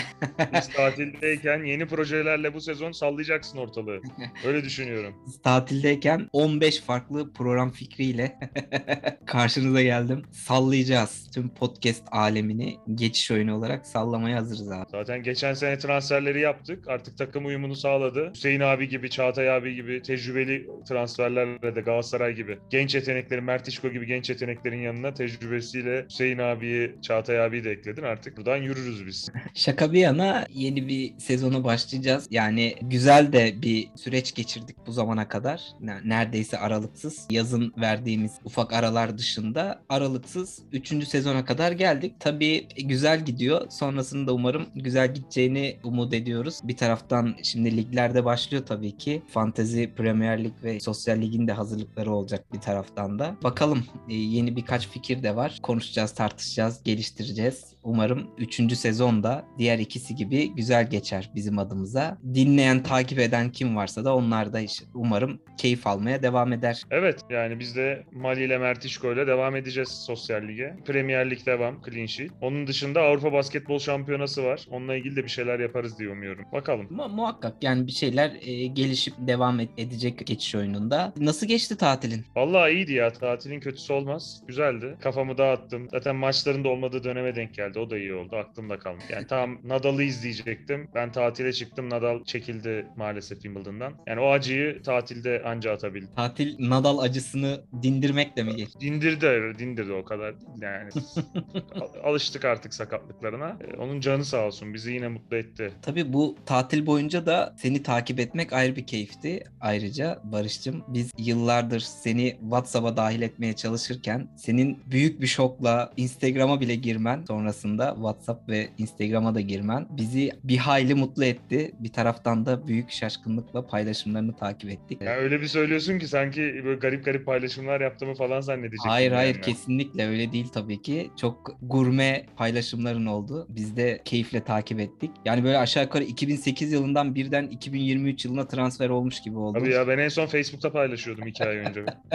Biz tatildeyken yeni projelerle bu sezon sallayacaksın ortalığı. Öyle düşünüyorum. Tatildeyken 15 farklı program fikriyle karşınıza geldim. Sallayacağız. Tüm podcast alemini geçiş oyunu olarak sallamaya hazırız abi. Zaten geçen sene transferleri yaptık. Artık takım uyumunu sağladı. Hüseyin abi gibi, Çağatay abi gibi tecrübeli transferlerle de Galatasaray gibi genç yeteneklerin, Mert İşko gibi genç yeteneklerin yanına tecrübesiyle Hüseyin abiyi, Çağatay abiyi de ekledin. Artık buradan yürürüz biz. Şaka bir yana yeni bir sezonu başlayacağız. Yani güzel de bir süreç geçirdik bu zamana kadar. Ne- Neredeyse aralıksız. Yazın verdiğimiz ufak aralar dışında aralıksız 3. sezona kadar geldik. Tabii güzel gidiyor. Sonrasında umarım güzel gideceğini umut ediyoruz. Bir taraftan şimdi liglerde başlıyor tabii ki. Fantezi, Premier Lig ve Sosyal Lig'in de hazırlıkları olacak bir taraftan da. Bakalım e, yeni birkaç fikir de var. Konuşacağız, tartışacağız, geliştireceğiz. Umarım 3. sezonda diğer ikisi gibi güzel geçer bizim adımıza. Dinleyen, takip eden kim varsa da onlar da umarım keyif almaya devam eder. Evet yani biz de Mali ile Mert İşko ile devam edeceğiz Sosyal Lig'e. Premier Lig devam, clean sheet. Onun dışında Avrupa Basketbol Şampiyonası var. Onunla ilgili de bir şeyler yaparız diye umuyorum. Bakalım. Mu- muhakkak yani bir şeyler e, gelişip devam et- edecek geçiş oyununda. Nasıl geçti tatilin? Vallahi iyiydi ya. Tatilin kötüsü olmaz. Güzeldi. Kafamı dağıttım. Zaten maçların da olmadığı döneme denk geldi. O da iyi oldu. Aklımda kalmış. Yani tam Nadal'ı izleyecektim. Ben tatile çıktım. Nadal çekildi maalesef Wimbledon'dan. Yani o acıyı tatilde anca atabildim. Tatil Nadal acısını dindirmekle mi geçti? Dindirdi, dindirdi o kadar yani. Al- Alıştık artık sakatlıklarına. Ee, Onun canı sağ olsun. Bizi yine mutlu etti. Tabii bu tatil boyunca da seni takip etmek ayrı bir keyifti. Ayrıca Barış'cığım biz yıllardır seni WhatsApp'a dahil etmeye çalışırken senin büyük bir şokla Instagram'a bile girmen sonrasında WhatsApp ve Instagram'a da girmen bizi bir hayli mutlu etti. Bir taraftan da büyük şaşkınlıkla paylaşımlarını takip ettik. Ya öyle bir söylüyorsun ki sanki böyle garip garip paylaşımlar yaptığımı falan zannedeceksin. Hayır hayır yani. kesinlikle öyle değil tabii ki. Çok gurme paylaşımların oldu. Biz de keyifle takip ettik. Yani böyle aşağı yukarı 2008 yılından birden 2023 yılına transfer olmuş gibi oldu. Tabii ya ben en son Facebook'ta paylaşıyordum iki ay önce.